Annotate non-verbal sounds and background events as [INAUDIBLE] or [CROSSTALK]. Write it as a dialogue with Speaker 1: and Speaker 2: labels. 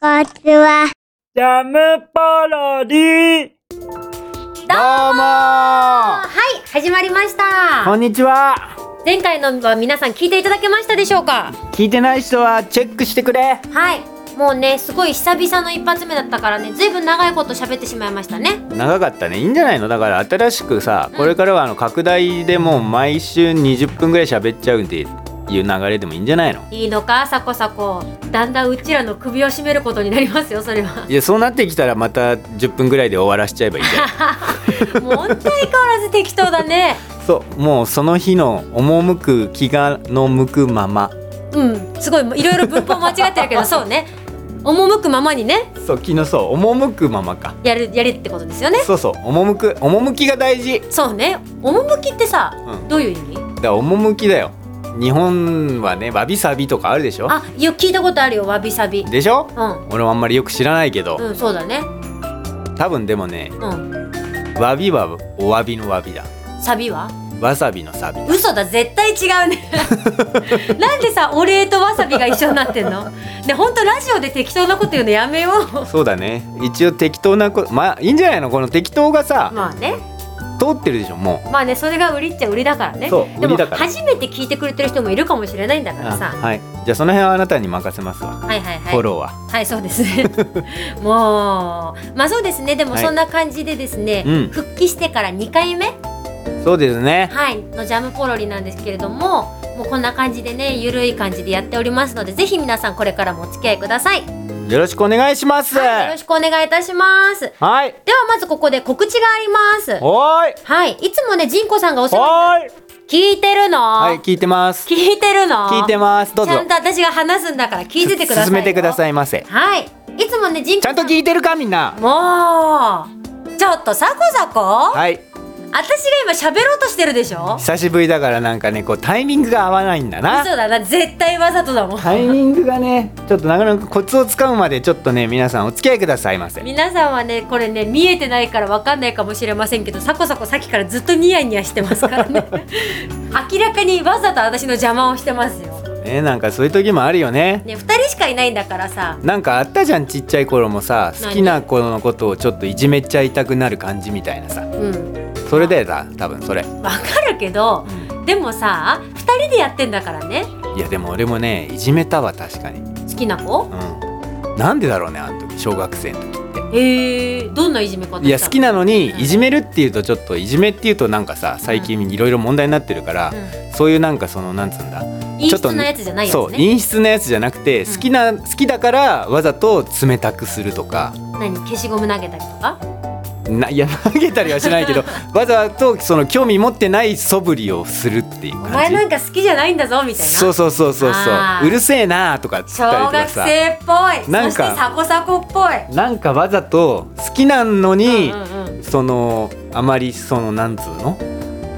Speaker 1: ちは。
Speaker 2: ジャムパロディ
Speaker 3: どうも
Speaker 2: も
Speaker 3: はい始まりまし
Speaker 2: こ
Speaker 3: た
Speaker 2: んにちは
Speaker 3: 前回のは皆さん聞いていただけましたでしょうか
Speaker 2: 聞いてない人はチェックしてくれ
Speaker 3: はいもうねすごい久々の一発目だったからねずいぶん長いこと喋ってしまいましたね
Speaker 2: 長かったねいいんじゃないのだから新しくさこれからはあの拡大でもう毎週20分ぐらい喋っちゃうっていう流れでもいいんじゃないの
Speaker 3: いいのかサコサコだんだんうちらの首を絞めることになりますよそれ
Speaker 2: [LAUGHS]
Speaker 3: はい
Speaker 2: やそうなってきたらまた10分ぐらいで終わらしちゃえばいいじゃん
Speaker 3: もう本当相変わらず適当だね
Speaker 2: [LAUGHS] そうもうその日の赴く気がの向くまま
Speaker 3: うんすごいいろいろ文法間違ってるけどそうね赴くままにね
Speaker 2: そう昨日そう赴くままか
Speaker 3: やるやるってことですよね
Speaker 2: そうそう赴く赴きが大事
Speaker 3: そうね趣ってさ、
Speaker 2: うん
Speaker 3: どういう意味
Speaker 2: だから趣だよ日本はねわびさびとかあるでしょ
Speaker 3: あいや聞いたことあるよわびさび
Speaker 2: でしょ
Speaker 3: うん
Speaker 2: 俺もあんまりよく知らないけど、
Speaker 3: うんそうだね
Speaker 2: 多分でもね
Speaker 3: うん
Speaker 2: わびはおわびのわびだ
Speaker 3: サビは
Speaker 2: わさびのさび
Speaker 3: 嘘だ絶対違うね [LAUGHS] なんでさお礼とわさびが一緒になってんので本当ラジオで適当なこと言うのやめよう
Speaker 2: そうだね一応適当なこまあいいんじゃないのこの適当がさ、
Speaker 3: まあね
Speaker 2: 通ってるでしょも
Speaker 3: まあねそれが売りっちゃ売りだからね
Speaker 2: そう
Speaker 3: で
Speaker 2: 売り
Speaker 3: も
Speaker 2: だから
Speaker 3: 初めて聞いてくれてる人もいるかもしれないんだ
Speaker 2: う
Speaker 3: からさ
Speaker 2: はいじゃあその辺はあなたに任せますわ、
Speaker 3: はいはいはい
Speaker 2: フォローは
Speaker 3: はいそうです
Speaker 2: [LAUGHS]
Speaker 3: ねもうまあそうですねでも
Speaker 2: はい
Speaker 3: そんな感じでですね、
Speaker 2: うん
Speaker 3: 復帰してから2回目、
Speaker 2: そうですね
Speaker 3: はい、のジャムポロリなんですけれどももうこんな感じでねゆるい感じでやっておりますのでぜひ皆さんこれからもお付き合いください、
Speaker 2: よろしくお願いします
Speaker 3: はい、よろしくお願いいたします
Speaker 2: はい
Speaker 3: ではまずここで告知があります
Speaker 2: おーい
Speaker 3: はいいつもねジンコさんがお世
Speaker 2: お
Speaker 3: 話
Speaker 2: ーい
Speaker 3: 聞いてるの、
Speaker 2: はい聞いてます
Speaker 3: 聞いてるの
Speaker 2: 聞いてますどう
Speaker 3: ちゃ
Speaker 2: ぞ
Speaker 3: んと私が話すんだから聞いててくださいよ
Speaker 2: 進めてくださいませ
Speaker 3: はいいつもねジンコ
Speaker 2: ち
Speaker 3: さ
Speaker 2: ゃ
Speaker 3: ん
Speaker 2: んと聞いてるかみんな
Speaker 3: もうちょっとサコサコ、
Speaker 2: はい
Speaker 3: 私が今喋ろうとしてるでしょ
Speaker 2: 久しぶりだからなんかねこうタイミングが合わないんだな
Speaker 3: 嘘だな絶対わざとだもん
Speaker 2: タイミングがねちょっとなかなかコツをつかむまでちょっとね皆さんお付き合いくださいませ
Speaker 3: 皆さんはねこれね見えてないからわかんないかもしれませんけどサコサコさっきからずっとニヤニヤしてますから
Speaker 2: [LAUGHS]
Speaker 3: ね明らかにわざと私の邪魔をしてますよ
Speaker 2: ねなんかそういう時もあるよね
Speaker 3: ね2人しかいないんだからさ
Speaker 2: なんかあったじゃんちっちゃい頃もさ好きな子のことをちょっといじめちゃいたくなる感じみたいなさ
Speaker 3: うん
Speaker 2: それだよな多分それ
Speaker 3: わかるけどでもさ2人でやってんだからね
Speaker 2: いやでも俺もねいじめたわ確かにう
Speaker 3: 好きな子
Speaker 2: んなんでだろうねあの時小学生の時
Speaker 3: えー、どんないじめ方したの
Speaker 2: いや好きなのにいじめるっていうとちょっといじめっていうとなんかさ最近いろいろ問題になってるから、
Speaker 3: う
Speaker 2: そういうなんかそのなんつうんだ
Speaker 3: 陰
Speaker 2: ちょっと
Speaker 3: 湿なやつじゃないやつ
Speaker 2: そう
Speaker 3: ね
Speaker 2: 陰湿なやつじゃなくて
Speaker 3: うん
Speaker 2: 好きな、好きだからわざと冷たくするとか
Speaker 3: 何消しゴム投げたりとか
Speaker 2: ないや投げたりはしないけ
Speaker 3: [LAUGHS]
Speaker 2: どわざとその興味持ってない素振りをするっていう
Speaker 3: お前
Speaker 2: 感
Speaker 3: なん
Speaker 2: じ。
Speaker 3: か好きじゃないんだぞみたいな
Speaker 2: そうそうそうそう
Speaker 3: あ
Speaker 2: そ
Speaker 3: ー
Speaker 2: ううるせえなとかっつったり
Speaker 3: 小
Speaker 2: とか
Speaker 3: 学
Speaker 2: さ
Speaker 3: 生っぽい
Speaker 2: なん
Speaker 3: そ
Speaker 2: か
Speaker 3: してサコサコっぽい
Speaker 2: なんかわざと好きなのに、
Speaker 3: うんうんうん
Speaker 2: そのあまりそのなんつうの